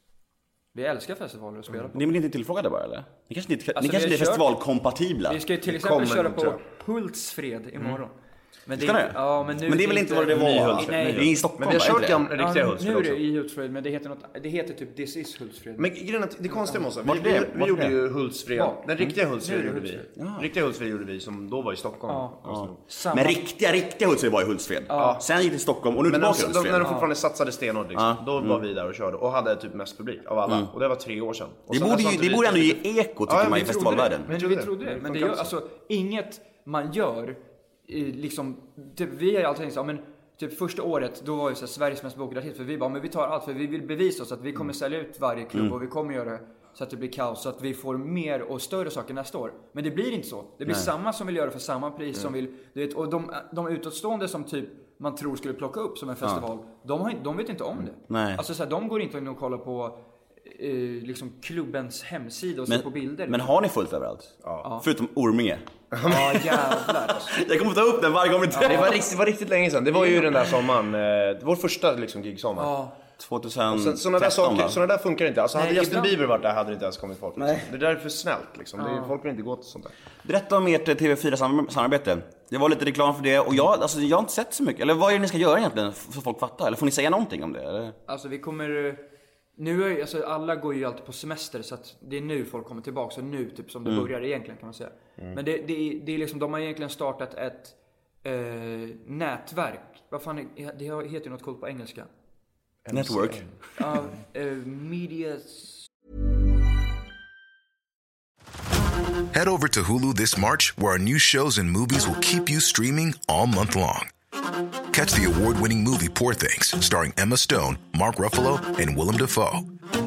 Vi älskar festivaler att spela på. Ni blir inte tillfrågade bara eller? Ni kanske inte, ni vi kanske har inte är kört- festivalkompatibla? Vi ska ju till Det exempel kommer köra nog, på tror Hultsfred imorgon. Men det, Ska är- ni? ja, men, nu Men det är det väl inte vad det Ny var? Hultsfred, Nej. ny Det är i Stockholm Men vi va? har Är det kört det? gamla, riktiga Ja, Hultsfred nu är det också. i Hultsfred, men det heter, något, det heter typ This is Hultsfred. Men grejen är att det konstiga med oss, vi, Vart vi, är det? vi Vart är gjorde det? ju Hultsfred, Ja. Mm. den riktiga Hultsfred Nu är det gjorde vi. Riktiga Hultsfred gjorde vi som då var i Stockholm. Ja. Alltså. Samma. Men riktiga, riktiga Hultsfred var i Hultsfred. Sen gick det till Stockholm och nu Men tillbaka alltså, till de, när Hultsfred. de fortfarande satsade stenhårt liksom, då var Mm. vi där och körde och hade typ mest publik av alla. Och det var tre år sedan. Och Det sen borde, dess har ju, inte det vi borde ändå typ- ge eko Ja, tycker man ja, vi i trodde festivalvärlden. det. Men trodde vi trodde det. Det Men det funkar gör, också. alltså, inget man gör, eh, liksom, typ, vi har ju alltid tänkt så, här, men Typ första året, då var ju så här, Sveriges mest bokade hit. För vi bara, men vi tar allt. För vi vill bevisa oss att vi Mm. kommer sälja ut varje klubb och vi kommer göra det så att det blir kaos. Så att vi får mer och större saker nästa år. Men det blir inte så. Det blir samma som vill göra för samma pris som vill. Du vet, och de, de utåtstående som typ man tror skulle plocka upp som en festival. De, har, inte- de vet inte om det. Nej. Alltså så här, de går inte in och kollar på eh, liksom klubbens hemsida och ser på bilder. men har ni fullt överallt? Förutom Orminge. Ja jävlar alltså. Jag kommer ta upp den varje gång vi Det träffas. var liksom- riktigt, var riktigt länge sedan. Det var ju den där sommaren, eh, vår första liksom, gigsommar. Ja. Så, 2013 sådana, där saker, va? sådana där funkar inte. Alltså, hade Nej, Justin ibland- Bieber varit där hade det inte ens kommit folk. Liksom. Det där är för snällt liksom. Det är, folk vill inte gå till sånt där. Berätta om ert eh, TV4 sam- samarbete. Det var lite reklam för det och jag, alltså, jag har inte sett så mycket. Eller vad är det ni ska göra egentligen? f- Så folk fattar. Eller får ni säga någonting om det? Eller? Alltså vi kommer... eh, Nu är, alltså, alla går ju alltid på semester så att det är nu folk kommer tillbaka. Så nu typ som det börjar egentligen kan man säga. Men det, det, är- det är liksom, de har egentligen startat ett eh, nätverk. Vad fan, är- det har- heter ju något coolt på engelska. Network. Ja, eh, medias... Head over to Hulu this March, where our new shows and movies will keep you streaming all month long. Catch the award winning movie Poor Things, starring Emma Stone, Mark Ruffalo, and Willem Dafoe.